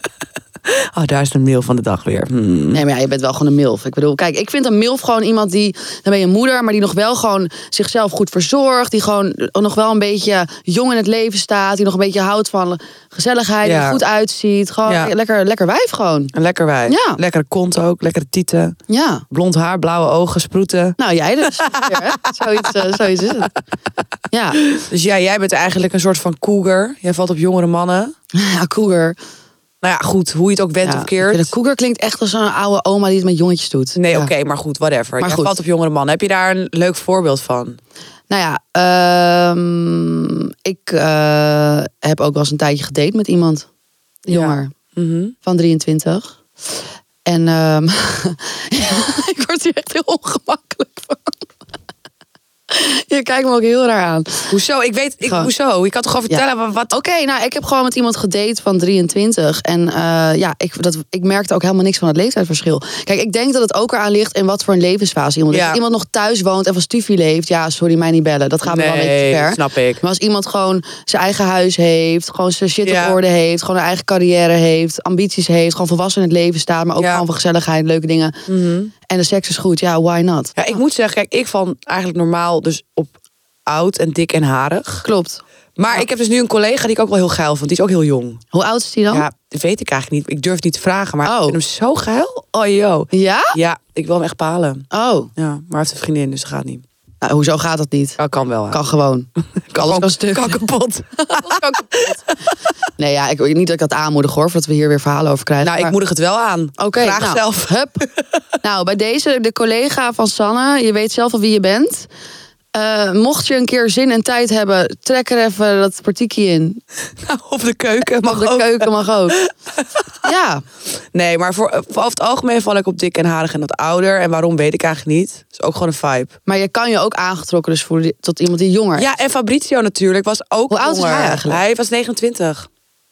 oh, daar is de mail van de dag weer. Hmm. Nee, maar ja, je bent wel gewoon een milf. Ik bedoel, kijk, ik vind een milf gewoon iemand die... Dan ben je moeder, maar die nog wel gewoon zichzelf goed verzorgt. Die gewoon nog wel een beetje jong in het leven staat. Die nog een beetje houdt van gezelligheid. Die Ja. er goed uitziet. Gewoon Ja. lekker, lekker wijf gewoon. Een lekker wij. Ja. Lekkere kont ook, lekkere tieten. Ja. Blond haar, blauwe ogen, sproeten. Nou, jij dus. Ja, hè? zoiets, eh, zoiets is het. Ja, Dus ja, jij bent eigenlijk een soort van cougar. Jij valt op jongere mannen. ja cougar. Nou ja, goed, hoe je het ook bent Ja, of ik keert. vind Een cougar klinkt echt als een oude oma die het met jongetjes doet. Nee, Ja. oké, maar goed, whatever. Maar jij goed. valt op jongere mannen. Heb je daar een leuk voorbeeld van? Nou ja, ehm, ik eh, heb ook wel eens een tijdje gedate met iemand. Jonger, Mhm. van 23. En ehm, ik word hier echt heel ongemakkelijk van. Je kijkt me ook heel raar aan. Hoezo? Ik weet, ik, Gewoon- hoezo? Ik kan toch gewoon Ja. vertellen wa- wat... Oké, nou, ik heb gewoon met iemand gedate van 23. En eh, ja, ik, dat, ik merkte ook helemaal niks van het leeftijdsverschil. Kijk, ik denk dat het ook eraan ligt in wat voor een levensfase iemand is. Ja. Als iemand nog thuis woont en van stufie leeft, ja, sorry, mij niet bellen. Dat gaat me wel een beetje Nee, te ver. snap ik. Maar als iemand gewoon zijn eigen huis heeft, gewoon zijn shit Ja. op orde heeft, gewoon een eigen carrière heeft, ambities heeft, gewoon volwassen in het leven staat, maar ook Ja. Mhm. gewoon van gezelligheid, leuke dingen. En de seks is goed, ja, why not? Ja, ik moet zeggen, kijk, ik val eigenlijk normaal dus op oud en dik en harig. Klopt. Maar ik heb dus nu een collega die ik ook wel heel geil vond. Die is ook heel jong. Hoe oud is die dan? Ja, dat weet ik eigenlijk niet. Ik durf het niet te vragen, maar Oh. ik vind hem zo geil. Oh, joh. Ja? Ja, ik wil hem echt palen. Oh, Ja, maar hij heeft een vriendin, dus dat gaat niet. nou, hoezo gaat dat niet? Ja, kan wel. hè. Kan gewoon. alles gewoon- kan stuk. Kan kapot. Nee, ja, ik, niet dat ik dat aanmoedig hoor, voordat we hier weer verhalen over krijgen. nou, ik maar- moedig het wel aan. Oké, Vraag nou, zelf. Hup. nou, bij deze, de collega van Sanne, je weet zelf al wie je bent. Eh, mocht je een keer zin en tijd hebben, trek er even dat partiekie in. of de keuken mag Mag de ook. keuken mag ook. ja, Nee, maar voor, voor over het algemeen val ik op dik en harig en wat ouder. En waarom weet ik eigenlijk niet. Het is ook gewoon een vibe. maar je kan je ook aangetrokken dus voelen die- tot iemand die jonger is. Ja, en Fabrizio natuurlijk was ook Hoe oud is jonger. hij eigenlijk? Hij was 29.